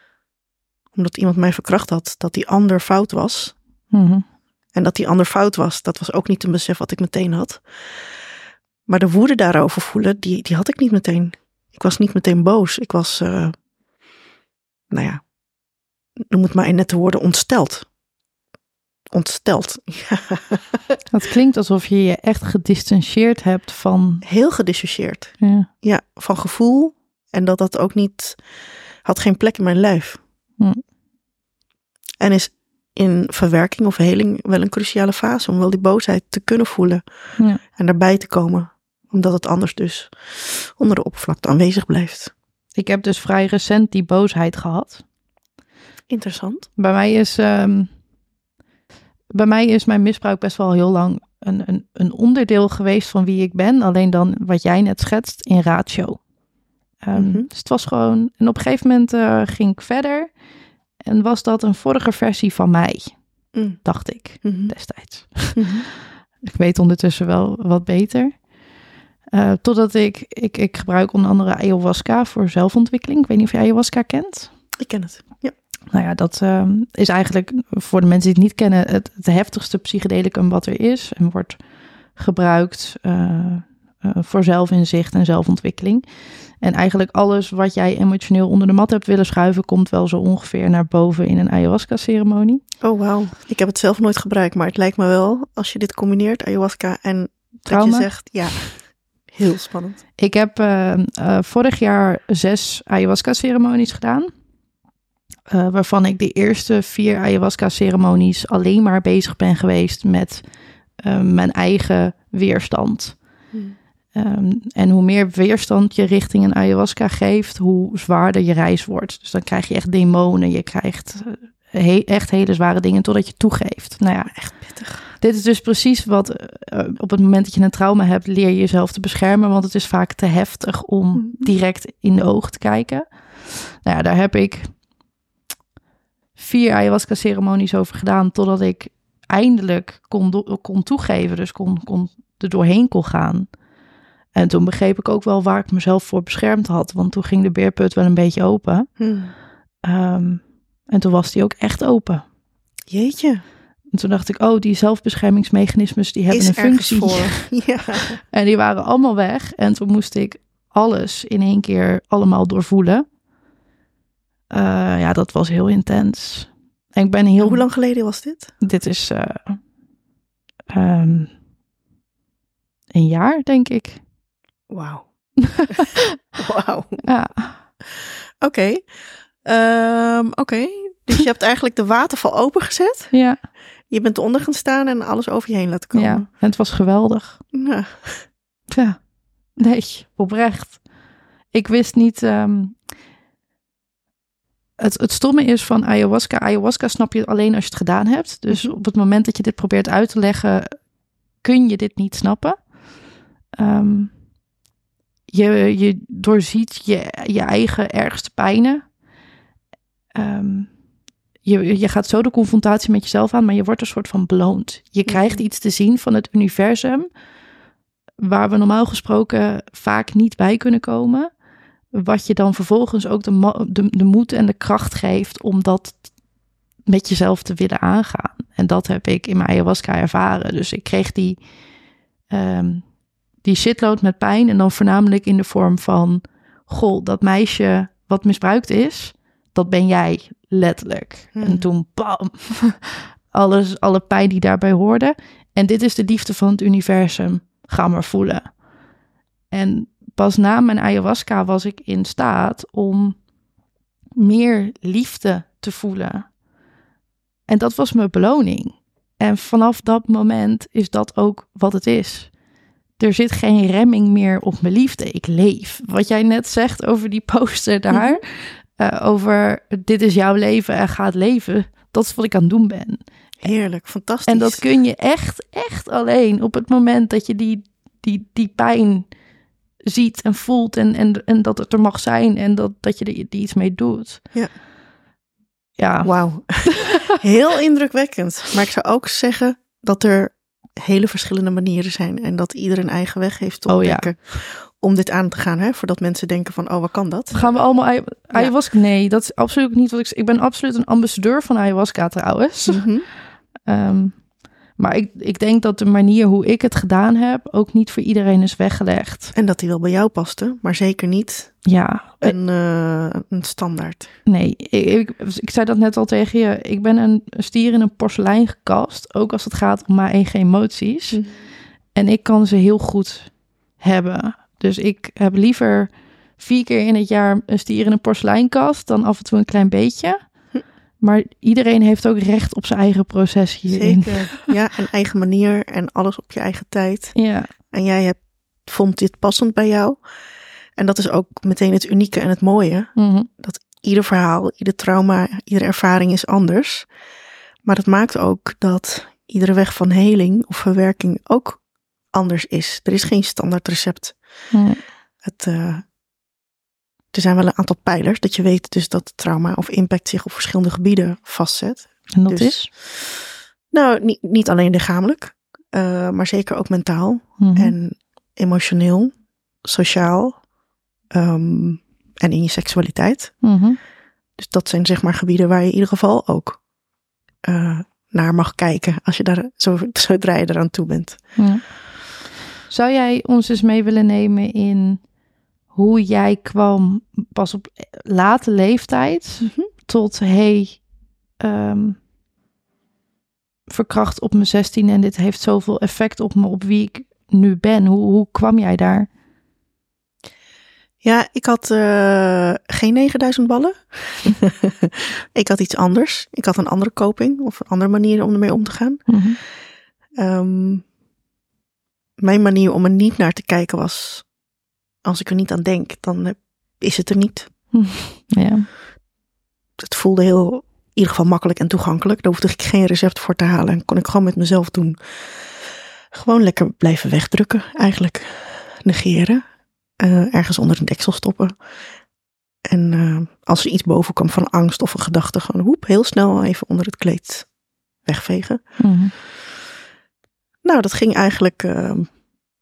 omdat iemand mij verkracht had, dat die ander fout was. Mm En dat die ander fout was, dat was ook niet een besef wat ik meteen had. Maar de woede daarover voelen, die, die had ik niet meteen. Ik was niet meteen boos. Ik was, uh, nou ja, noem het maar in nette woorden, ontsteld ontsteld. Het klinkt alsof je je echt gedistanceerd hebt van. Heel gedistanceerd. Ja. ja, van gevoel. En dat dat ook niet. had geen plek in mijn lijf. Hm. En is in verwerking of heling wel een cruciale fase om wel die boosheid te kunnen voelen. Ja. En daarbij te komen. Omdat het anders dus onder de oppervlakte aanwezig blijft. Ik heb dus vrij recent die boosheid gehad. Interessant. Bij mij is. Um bij mij is mijn misbruik best wel heel lang een, een, een onderdeel geweest van wie ik ben. Alleen dan wat jij net schetst in ratio. Um, Dus het was gewoon. En op een gegeven moment uh, ging ik verder. En was dat een vorige versie van mij, mm. dacht ik mhm. destijds. Mhm. ik weet ondertussen wel wat beter. Uh, totdat ik, ik, ik gebruik onder andere ayahuasca voor zelfontwikkeling. Ik weet niet of je ayahuasca kent. Ik ken het, ja. Nou ja, dat uh, is eigenlijk voor de mensen die het niet kennen het, het heftigste psychedelicum wat er is. En wordt gebruikt uh, uh, voor zelfinzicht en zelfontwikkeling. En eigenlijk alles wat jij emotioneel onder de mat hebt willen schuiven, komt wel zo ongeveer naar boven in een ayahuasca-ceremonie. Oh, wauw. Ik heb het zelf nooit gebruikt, maar het lijkt me wel, als je dit combineert, ayahuasca en Trauma. dat je zegt, ja, heel spannend. Ik heb vorig jaar zes ayahuasca-ceremonies gedaan. Uh, waarvan ik de eerste vier ayahuasca-ceremonies alleen maar bezig ben geweest met mijn eigen weerstand. Hmm. Um, en hoe meer weerstand je richting een ayahuasca geeft, hoe zwaarder je reis wordt. Dus dan krijg je echt demonen, je krijgt he echt hele zware dingen totdat je toegeeft. Nou ja, echt pittig. Dit is dus precies wat op het moment dat je een trauma hebt, leer je jezelf te beschermen, want het is vaak te heftig om hmm. direct in de ogen te kijken. Nou ja, daar heb ik vier ayahuasca-ceremonies over gedaan. Totdat ik eindelijk kon, kon toegeven. Dus kon, kon er doorheen kon gaan. En toen begreep ik ook wel waar ik mezelf voor beschermd had. Want toen ging de beerput wel een beetje open. Hmm. Ehm, en toen was die ook echt open. Jeetje. En toen dacht ik, oh, die zelfbeschermingsmechanismes, die hebben een functie. Voor. ja. En die waren allemaal weg. En toen moest ik alles in één keer allemaal doorvoelen. Uh, ja, dat was heel intens. En ik ben heel... Hoe lang geleden was dit? Dit is uh, um, een jaar, denk ik. Wauw. Wauw. Ja. Oké. Okay. Um, Oké. Okay. Dus je hebt eigenlijk de waterval opengezet. Ja. Je bent onder gaan staan en alles over je heen laten komen. Ja, en het was geweldig. Ja. Ja. Nee, oprecht. ik wist niet. ehm, het, het stomme is van ayahuasca. Ayahuasca snap je alleen als je het gedaan hebt. Dus Mhm. op het moment dat je dit probeert uit te leggen, kun je dit niet snappen. Ehm, je, je doorziet je, je eigen ergste pijnen. Ehm, je, je gaat zo de confrontatie met jezelf aan, maar je wordt een soort van beloond. Je krijgt iets te zien van het universum, waar we normaal gesproken vaak niet bij kunnen komen. Wat je dan vervolgens ook de, de moed en de kracht geeft om dat met jezelf te willen aangaan. En dat heb ik in mijn ayahuasca ervaren. Dus ik kreeg die, ehm, die shitload met pijn. En dan voornamelijk in de vorm van... Goh, dat meisje wat misbruikt is, dat ben jij letterlijk. Hmm. En toen bam, alles, alle pijn die daarbij hoorde. En dit is de liefde van het universum. Ga maar voelen. En pas na mijn ayahuasca was ik in staat om meer liefde te voelen. En dat was mijn beloning. En vanaf dat moment is dat ook wat het is. Er zit geen remming meer op mijn liefde. Ik leef. Wat jij net zegt over die poster daar. eh, over dit is jouw leven en ga het leven. Dat is wat ik aan het doen ben. Heerlijk, fantastisch. En dat kun je echt, echt alleen op het moment dat je die, die, die pijn ziet en voelt. En, en, en dat het er mag zijn en dat, dat je er iets mee doet. Ja. Ja. Wauw. Heel indrukwekkend. Maar ik zou ook zeggen dat er hele verschillende manieren zijn. En dat ieder een eigen weg heeft te Oh ja. Om dit aan te gaan. Hè? Voordat mensen denken van, oh, wat kan dat? Gaan we allemaal aya- ayahuasca? Nee, dat is absoluut niet wat ik... Ik ben absoluut een ambassadeur van ayahuasca trouwens. Mhm. Ehm, maar ik, ik denk dat de manier hoe ik het gedaan heb... ook niet voor iedereen is weggelegd. En dat die wel bij jou paste. Maar zeker niet Ja, een, eh, een standaard. Nee, ik, ik, ik zei dat net al tegen je. Ik ben een stier in een porselein gekast. Ook als het gaat om mijn eigen emoties. Mhm. En ik kan ze heel goed hebben. Dus ik heb liever vier keer in het jaar een stier in een porseleinkast... dan af en toe een klein beetje. Maar iedereen heeft ook recht op zijn eigen proces hierin. Zeker. Ja, een eigen manier en alles op je eigen tijd. Ja, En jij hebt, vond dit passend bij jou. En dat is ook meteen het unieke en het mooie. mhm. Ieder verhaal, ieder trauma, iedere ervaring is anders. Maar dat maakt ook dat iedere weg van heling of verwerking ook anders is. Er is geen standaard recept. Het, eh, er zijn wel een aantal pijlers dat je weet dus dat trauma of impact zich op verschillende gebieden vastzet. En dat Dus- is? Nou, niet, niet alleen lichamelijk, eh, maar zeker ook mentaal Mhm. en emotioneel, sociaal ehm, en in je seksualiteit. Mhm. Dus dat zijn zeg maar gebieden waar je in ieder geval ook eh, naar mag kijken als je daar zo, zodra je eraan toe bent. Ja. Zou jij ons eens mee willen nemen in hoe jij kwam pas op late leeftijd Mhm. tot hey, ehm, verkracht op mijn 16 en dit heeft zoveel effect op me, op wie ik nu ben. Hoe, hoe kwam jij daar? Ja, ik had eh, geen 9000 ballen. ik had iets anders. Ik had een andere coping of een andere manier om ermee om te gaan. Ehm, mijn manier om er niet naar te kijken was, als ik er niet aan denk, dan eh, is het er niet. Ja. Het voelde heel, in ieder geval makkelijk en toegankelijk. Daar hoefde ik geen recept voor te halen en kon ik gewoon met mezelf doen. Gewoon lekker blijven wegdrukken, eigenlijk. Negeren. Eh, ergens onder een deksel stoppen. En eh, als er iets boven kwam van angst of een gedachte, gewoon hoep, heel snel even onder het kleed wegvegen. Mhm. Nou, dat ging eigenlijk, eh,